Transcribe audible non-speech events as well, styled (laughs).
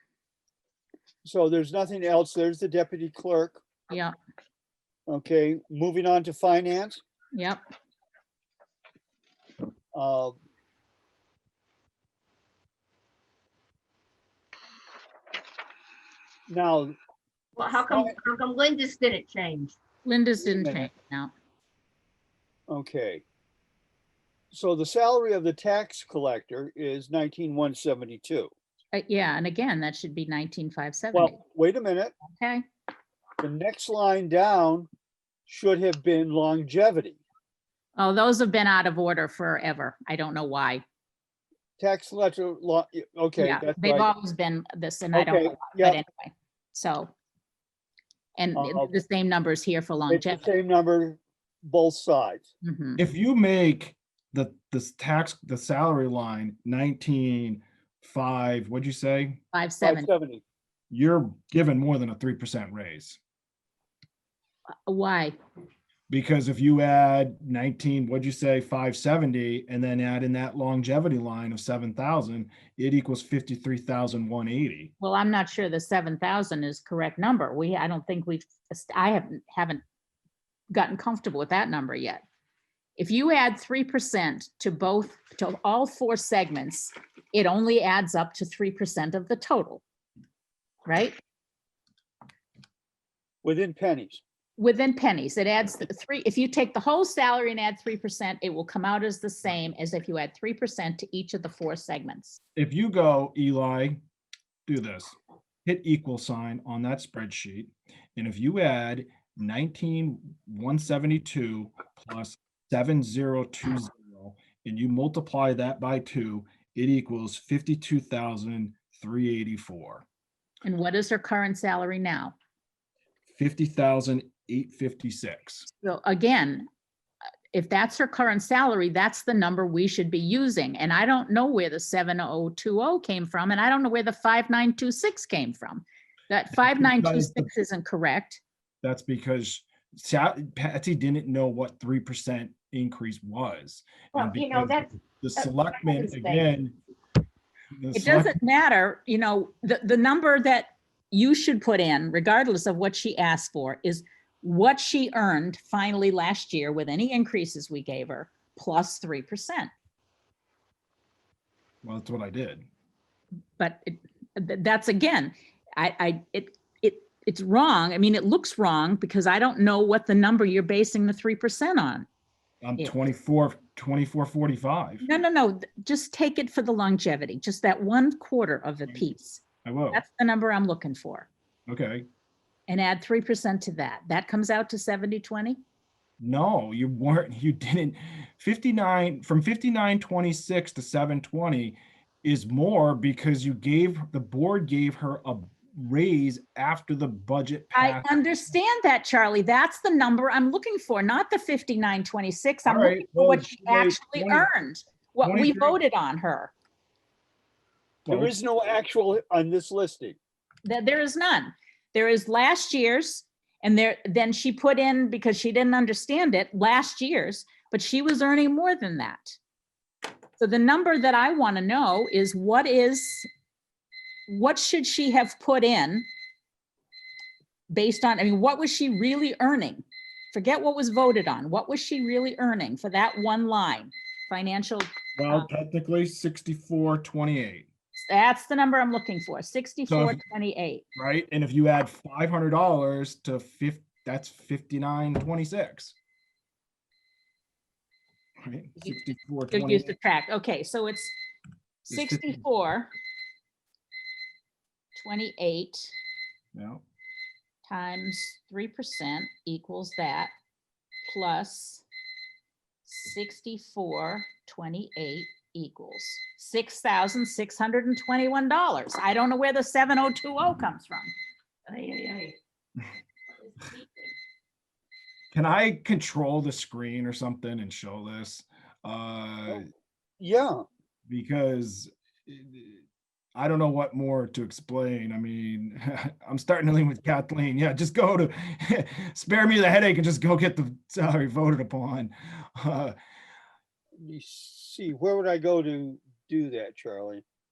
So there's nothing else. There's the deputy clerk. Yeah, Okay, moving on to finance. yeah. uh, Now, Well, how come, how come Linda's didn't change? Linda's Wait a didn't change minute. now. okay. So the salary of the tax collector is nineteen one seventy-two. Uh, yeah, and again, that should be nineteen five seventy, Well, wait a minute. okay? The next line down should have been longevity. Oh, those have been out of order forever. I don't know why. Tax collector, law, okay, Yeah, that's they've right. always been this and I don't Okay, know, but yeah, anyway, so. And Uh, the same numbers here for it's the longevity. same number, both sides. Mhm. If you make the, this tax, the salary line nineteen, five, what'd you say? Five Five seven, seventy. You're given more than a three percent raise. why? Because if you add nineteen, what'd you say, five seventy, and then add in that longevity line of seven thousand, it equals fifty-three thousand one eighty. Well, I'm not sure the seven thousand is correct number. We, I don't think we've, est- I haven't, haven't gotten comfortable with that number yet. If you add three percent to both, to all four segments, it only adds up to three percent of the total. Right? Within pennies. Within pennies, it adds the three, if you take the whole salary and add three percent, it will come out as the same as if you add three percent to each of the four segments. If you go, Eli, do this, hit equal sign on that spreadsheet. And if you add nineteen, one seventy-two plus seven zero two zero, and you multiply that by two, it equals fifty-two thousand three eighty-four, And what is her current salary now? fifty thousand eight fifty-six. So again, if that's her current salary, that's the number we should be using. And I don't know where the seven oh two oh came from, and I don't know where the five nine two six came from. That five nine two six isn't correct. That's because Sa- Patsy didn't know what three percent increase was. Well, and you know, because that's, The that's my selectmen, mistake. again. the It select- doesn't matter, you know, the, the number that you should put in, regardless of what she asked for, is what she earned finally last year with any increases we gave her, plus three percent. Well, that's what I did. but it, th- that's again, I, I, it, it, it's wrong. I mean, it looks wrong because I don't know what the number you're basing the three percent on. I'm Yeah. 24, 24, 45. No, no, no, th- just take it for the longevity, just that one quarter of the piece. I will. That's the number I'm looking for. Okay. And add three percent to that. That comes out to seventy, twenty? No, you weren't, (laughs) you didn't. 59, from 5926 to 720 is more because you gave, the board gave her a raise after the budget I passed. understand that, Charlie. That's the number I'm looking for, not the fifty-nine, twenty-six. I'm All right, looking for what well, she wait, actually 20 earned, what we 23 voted on her. There is no actual on this listing. That there is none. There is last year's and there, then she put in, because she didn't understand it, last year's, but she was earning more than that. So the number that I want to know is what is, what should she have put in? Based on, I mean, what was she really earning? Forget what was voted on. What was she really earning for that one line? Financial Well, technically 6428. That's the number I'm looking for, sixty-four twenty-eight. right? And if you add five hundred dollars to fif, that's fifty-nine twenty-six. Right, You- sixty-four Did you twenty, subtract? Okay, so it's It's fifty. sixty-four twenty-eight no, times three percent equals that plus sixty-four twenty-eight equals six thousand six hundred and twenty-one dollars. I don't know where the seven oh two oh comes from. ay, ay, ay. can I control the screen or something and show this? Uh, Yeah, because it- I don't know what more to explain. I mean, (laughs) I'm starting to lean with Kathleen. Yeah, just go to, (laughs) spare me the headache and just go get the (laughs) salary voted upon. Uh, let me see, where would I go to do that, Charlie?